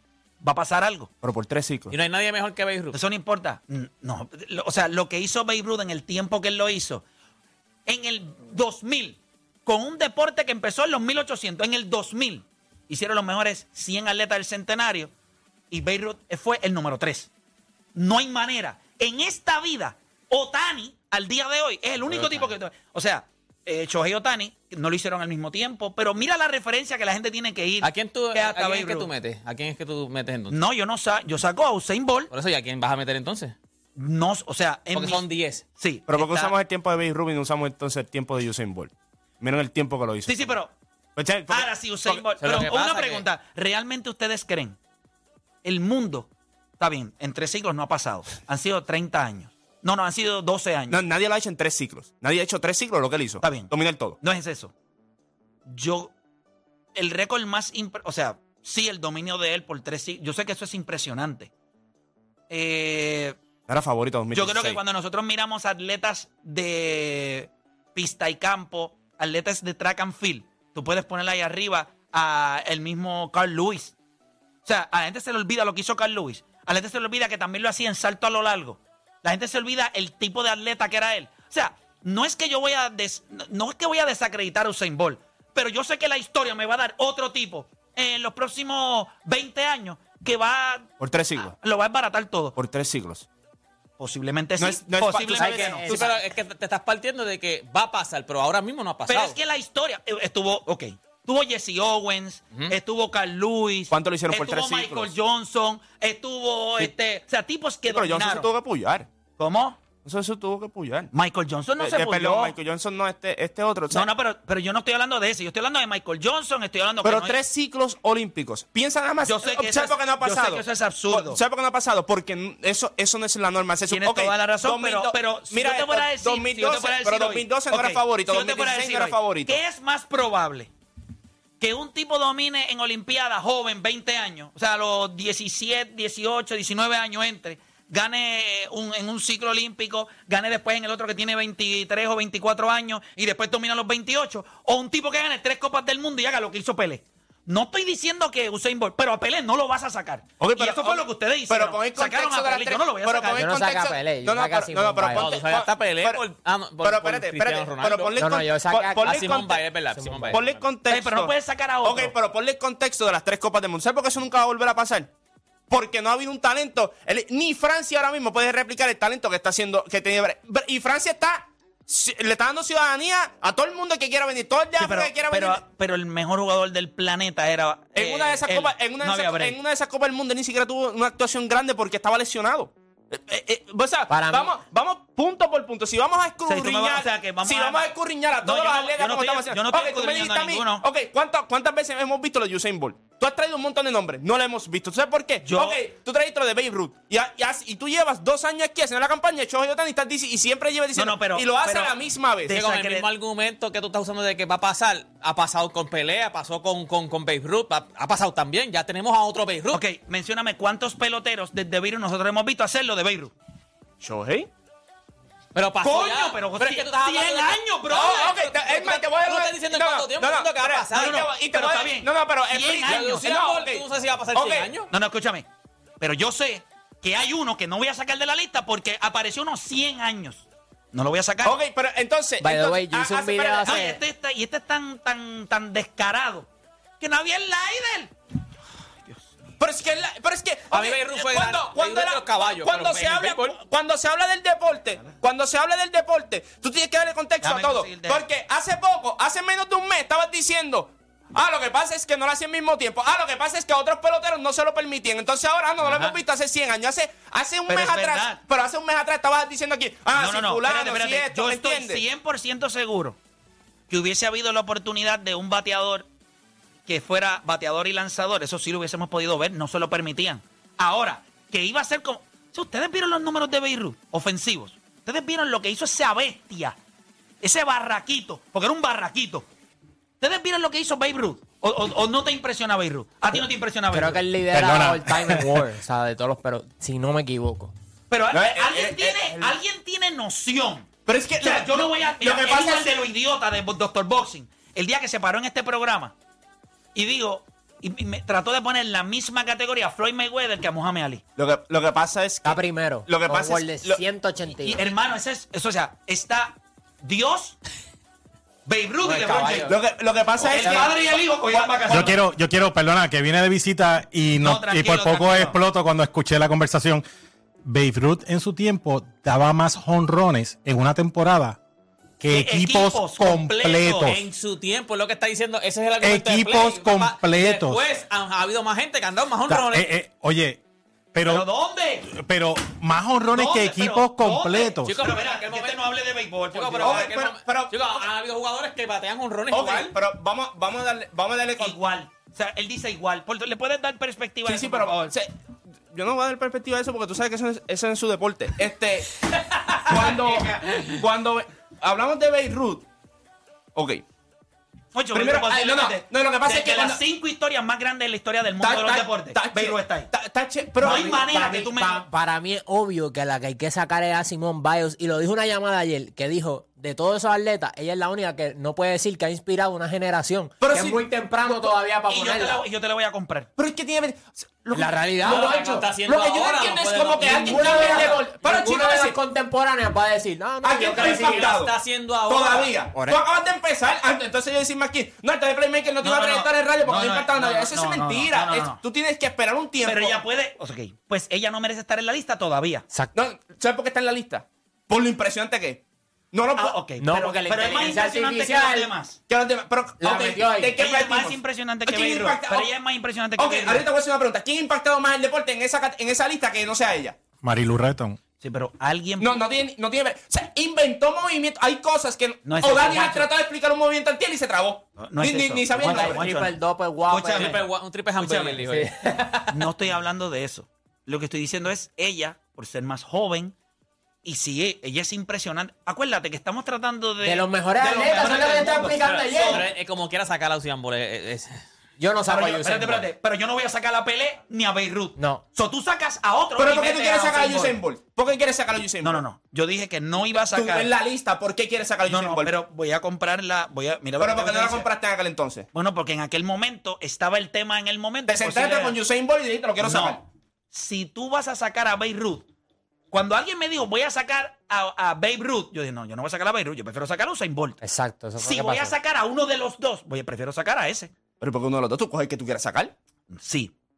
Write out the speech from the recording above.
Va a pasar algo. Pero por tres siglos. Y no hay nadie mejor que Babe Ruth. Eso no importa. No, lo- o sea, lo que hizo Babe Ruth en el tiempo que él lo hizo, en el 2000, con un deporte que empezó en los 1800, en el 2000, hicieron los mejores 100 atletas del centenario y Babe Ruth fue el número 3. No hay manera. En esta vida, Otani, al día de hoy, es el único tipo que... O sea, eh, Shohei Otani, no lo hicieron al mismo tiempo, pero mira la referencia que la gente tiene que ir. ¿A quién, tú, que a quién es que tú metes? ¿A quién es que tú metes entonces? No, yo no sa yo saco a Usain Bolt. Por eso, ¿y a quién vas a meter entonces? No, o sea, en Porque mi- son 10. Sí. Pero porque está- usamos el tiempo de Babe no usamos entonces el tiempo de Usain Bolt. Miren el tiempo que lo hizo. Sí, sí, pero ahora sí Usain Bolt. pero una pasa pregunta, ¿realmente ustedes creen el mundo está bien, en tres siglos no ha pasado? Han sido 30 años. No, no, han sido 12 años. No, No, nadie lo ha hecho en tres siglos. Nadie ha hecho tres siglos lo que él hizo. Está bien. Dominar todo. es eso. Yo el récord más o sea, sí el dominio de él por tres siglos. Yo sé que eso es impresionante. Eh, Era favorito Yo 2016. creo que cuando nosotros miramos atletas de pista y campo, atletas de track and field, tú puedes poner ahí arriba a el mismo Carl Lewis. O sea, a la gente se le olvida lo que hizo Carl Lewis. A la gente se le olvida que también lo hacía en salto a lo largo. La gente se olvida el tipo de atleta que era él. O sea, no es que yo voy a des- no es que voy a desacreditar a Usain Bolt, pero yo sé que la historia me va a dar otro tipo en los próximos 20 años que va Por tres siglos. lo va a desbaratar todo. Por tres siglos. Posiblemente sí. No es- no es tú posiblemente sabes no. que- Sí, pero es que te estás partiendo de que va a pasar, pero ahora mismo no ha pasado. Pero es que la historia eh, estuvo, ok, estuvo Jesse Owens, estuvo Carl Lewis. ¿Cuánto lo hicieron por estuvo tres Michael siglos? Johnson, estuvo este, o sea, tipos que Sí, pero Johnson se dominaron. tuvo que puyar. ¿Cómo? Eso se tuvo que puyar. Michael Johnson no Eh, se eh. Perdón, Michael Johnson no, este, este otro. o sea, No, no, pero, pero yo no estoy hablando de ese. Yo estoy hablando de Michael Johnson, estoy hablando que Pero no hay- tres ciclos olímpicos. Piensa nada más. Yo sé que ¿Sabes eso es- qué no ha yo sé pasado? que eso es absurdo. ¿Sabes por qué no ha pasado? Porque eso, eso no es la norma. Se Tienes supo- ok, toda la razón, 2002 pero, pero si mira yo te esto, fuera a decir, si yo te 2012, a decir pero hoy, 2012 no era ok, favorito, si yo te fuera a 2016 decir no era hoy, favorito. ¿Qué es más probable? Que un tipo domine en Olimpiada joven, 20 años, o sea, a los 17, 18, 19 años entre, gane un- en un ciclo olímpico, gane después en el otro que tiene 23 o 24 años y después domina a los 28, o un tipo que gane tres copas del mundo y haga lo que hizo Pelé. No estoy diciendo que Usain Bolt, pero a Pelé no lo vas a sacar. Ok, y eso fue lo que ustedes hicieron. Pero pon el Sacaron a Pelé, yo no lo voy a pero sacar. pon el Yo no saqué a Pelé, yo no, no, saqué a pero- no, no, pero ponte- No, tú sacaste a Pelé pero- por- ah, no, por- pero por espérate, espérate, Ronaldo. pero ponle No, no, con- yo saqué a- pon- ponle a Simón Biles, ¿verdad? Simón Biles. Ponle el contexto. Pero no puedes sacar a otro. Ok, pero ponle el contexto de las tres Copas del Mundo. ¿Sabes por qué eso nunca va a volver a pasar? Porque no ha habido un talento. El- ni Francia ahora mismo puede replicar el talento que está haciendo. Que tiene, y Francia está. Le está dando ciudadanía a todo el mundo que quiera venir. Todo el de Sí, pero, que quiera pero, venir. pero el mejor jugador del planeta era. En eh, una de esas él. copas, en una de No esas, en una de esas copas del mundo ni siquiera tuvo una actuación grande porque estaba lesionado. Eh, eh, eh, o sea, Para mí- vamos, vamos punto por punto. Si vamos a escurriñar, o sea, que vamos si a- vamos a escurriñar a No, todos yo los no- atletas yo no como estoy- estamos haciendo. yo no Ok, tú me escudriñando dijiste a a mí, ninguno. ok, ¿cuántas, ¿cuántas veces hemos visto los Usain Bolt? Tú has traído un montón de nombres, no lo hemos visto. ¿Tú sabes por qué? Yo- ok, tú trajiste lo de Babe Ruth y, y tú llevas dos años aquí haciendo la campaña de Shohei Ohtani y, y siempre llevas diciendo No, no, pero- y lo hace pero- a la misma vez. Que con el mismo argumento que tú estás usando de que va a pasar, ha pasado con Pelea, pasó con, con, con Babe Ruth, ha, ha pasado también. Ya tenemos a otro Babe Ruth. Ok, mencióname cuántos peloteros desde Virus nosotros hemos visto hacerlo de Beirut. ¿Shohei? Pero pasó Coño, ya. pero es que tú estás 100 hablando de- años, bro. No, No, ok, te- tú- es más, te voy a tú dar estás diciendo en no, cuánto tiempo, no, no, diciendo que va a espera, pasar. no, no, No, y te pero voy a- está bien. No, no, pero 100 explica- años. Lucía no, Bolt, ok. tú no sabes si va a pasar Ok. 100 años. No, no, escúchame. Pero yo sé que hay uno que no voy a sacar de la lista porque apareció unos 100 años. No lo voy a sacar. Ok, pero entonces. By the entonces- way, yo hice un hace- video No, y este, está- y este es tan, tan, tan descarado que no había el Lider. Pero es que, la- pero es que A mí fue cuando, la- los caballos, cuando se habla béisbol- cuando se habla del deporte, cuando se habla del deporte, tú tienes que darle contexto a todo, porque hace poco, hace menos de un mes estabas diciendo Ah, lo que pasa es que no lo hacía al mismo tiempo. Ah, lo que pasa es que a otros peloteros no se lo permitían. Entonces ahora no, no lo hemos visto hace 100 años. Hace, hace un Pero mes es atrás. verdad. Pero hace un mes atrás estabas diciendo aquí. Ah, no, si no, no. fulano, Espérate, si espérate. esto, Yo ¿me estoy entiendes? 100% seguro que hubiese habido la oportunidad de un bateador que fuera bateador y lanzador. Eso sí lo hubiésemos podido ver. No se lo permitían. Ahora, que iba a ser como... Si ustedes vieron los números de Beirut ofensivos. Ustedes vieron lo que hizo esa bestia. Ese barraquito. Porque era un barraquito. ¿Ustedes vieron lo que hizo Babe Ruth? ¿O, o- o no te impresiona Babe Ruth? ¿A ti no te impresiona Babe Creo que él lidera Perdona. all time war, o sea, de todos los, pero si no me equivoco. Pero No, eh, alguien, eh, tiene, eh, alguien tiene noción. Pero es que. O sea, yo no voy a. Lo que pasa es de lo idiota de Dr. Boxing. El día que se paró en este programa y digo, y, me trató de poner en la misma categoría a Floyd Mayweather que a Muhammad Ali. Lo que, lo que pasa es que. Está primero. Lo que pasa gol es- de lo- 180. Y hermano, ese es, eso, o sea, está Dios, Babe Ruth y el LeBron caballo. James. Lo que, lo que pasa El es que. padre y el hijo vacaciones. Yo quiero, yo quiero, perdona, que viene de visita y, no, y por poco tranquilo. exploto cuando escuché la conversación. Babe Ruth en su tiempo daba más honrones en una temporada que Que equipos, equipos completos. completos. En su tiempo, es lo que está diciendo, ese es el argumento de Equipos. Papá, completos. Después han- ha habido más gente que han dado más honrones. eh, eh, oye, ¿Pero pero, dónde? pero más honrones ¿Dónde? que equipos completos. Chicos, Pero mira, en que este momento- no hable de béisbol. Chicos, pero, en chicos, han habido jugadores que batean honrones Ok, igual. pero vamos, vamos a darle. Vamos a darle con- Igual. O sea, él dice igual. ¿Le puedes dar perspectiva a Sí, eso, sí, por pero favor? yo no voy a dar perspectiva de eso porque tú sabes que eso es, eso es su deporte. Este, cuando, cuando hablamos de Beirut, ok. Ocho, Primero, ay, no, no, posiblemente no, lo que pasa de es que las cinco historias más grandes en la historia del mundo de los deportes, Beirut está ahí. pero No hay manera para, que mí, tú me- pa- para mí es obvio que la que hay que sacar es a Simón Biles. Y lo dijo una llamada ayer que dijo: de todos esos atletas, ella es la única que no puede decir que ha inspirado una generación. Pero que si- es muy temprano todavía para Y yo, te la, y yo te la voy a comprar. Pero es que tiene. lo que- La realidad lo que- hecho. está haciendo Lo que yo ahora, entiendo no es como que alguien de deporte. Pero chicos, de las decir, contemporáneas va a decir: no, no, ¿A quién te crecí- impactado? está haciendo ahora. Todavía. Tú acabas de empezar. ah, Entonces yo decirme aquí, no, este de Playmaker no No, una no, trayectoria en radio porque no, no, impactado a nadie. Eso es mentira. tú tienes que esperar un tiempo. Pero ella puede. Ok, pues ella no merece estar en la lista todavía. Exacto. ¿Sabes por qué está en la lista? Por lo impresionante que es. No lo Ah, puedo. ok. No, pero, porque la pero es más impresionante que artificial- los demás. Que los demás- Pero, La ok, metió ahí. ¿de qué Ella es más impresionante que ¿Quién Beirut. impacta- Pero ella es más impresionante que Ok, Beirut. ahorita voy a hacer una pregunta. ¿Quién ha impactado más el deporte en esa, en esa lista que no sea ella? Marilu Retton. Sí, pero alguien. No, no tiene, no tiene. O sea, inventó movimientos. Hay cosas que. No es o Daniel Juancho. trató de explicar un movimiento al y se trabó. No, no es ni, ni, eso. ni sabía nada. Juancho. Triple, doble, guapo. Un triple, un hamburger, Sí. No estoy hablando de eso. Lo que estoy diciendo es ella, por ser más joven, y si e- ella es impresionante. Acuérdate que estamos tratando de. De los mejores de los atletas, mejores eso es lo que está explicando ayer. Como quiera sacar a Usain Bolt. es- Yo no saco pero a yo, Usain espérate, Bolt. espérate, pero yo no voy a sacar a Pelé ni a Beirut. No. So tú sacas a otro. Pero ¿por qué tú quieres sacar a Usain Usain Bolt? ¿Por qué quieres sacar a Usain No, Bolt? no, no. Yo dije que no iba a Tú sacar. en la lista, ¿por qué quieres sacar a No, Usain no, Bolt? pero voy a comprarla. Voy a, mira, Pero ¿por qué no la compraste en aquel entonces? Bueno, porque en aquel momento estaba el tema en el momento. Te sentaste con Usain Bolt y dijiste, lo quiero sacar. No. Si tú vas a sacar a Beirut, cuando alguien me dijo voy a sacar a, a Babe Ruth, yo dije, no, yo no voy a sacar a Beirut, yo prefiero sacar a Usain Bolt. Exacto, eso fue Si lo que voy a pasó. sacar a uno de los dos, voy, prefiero sacar a ese. Pero ¿por qué uno de los dos tú coges el que tú quieras sacar? Sí.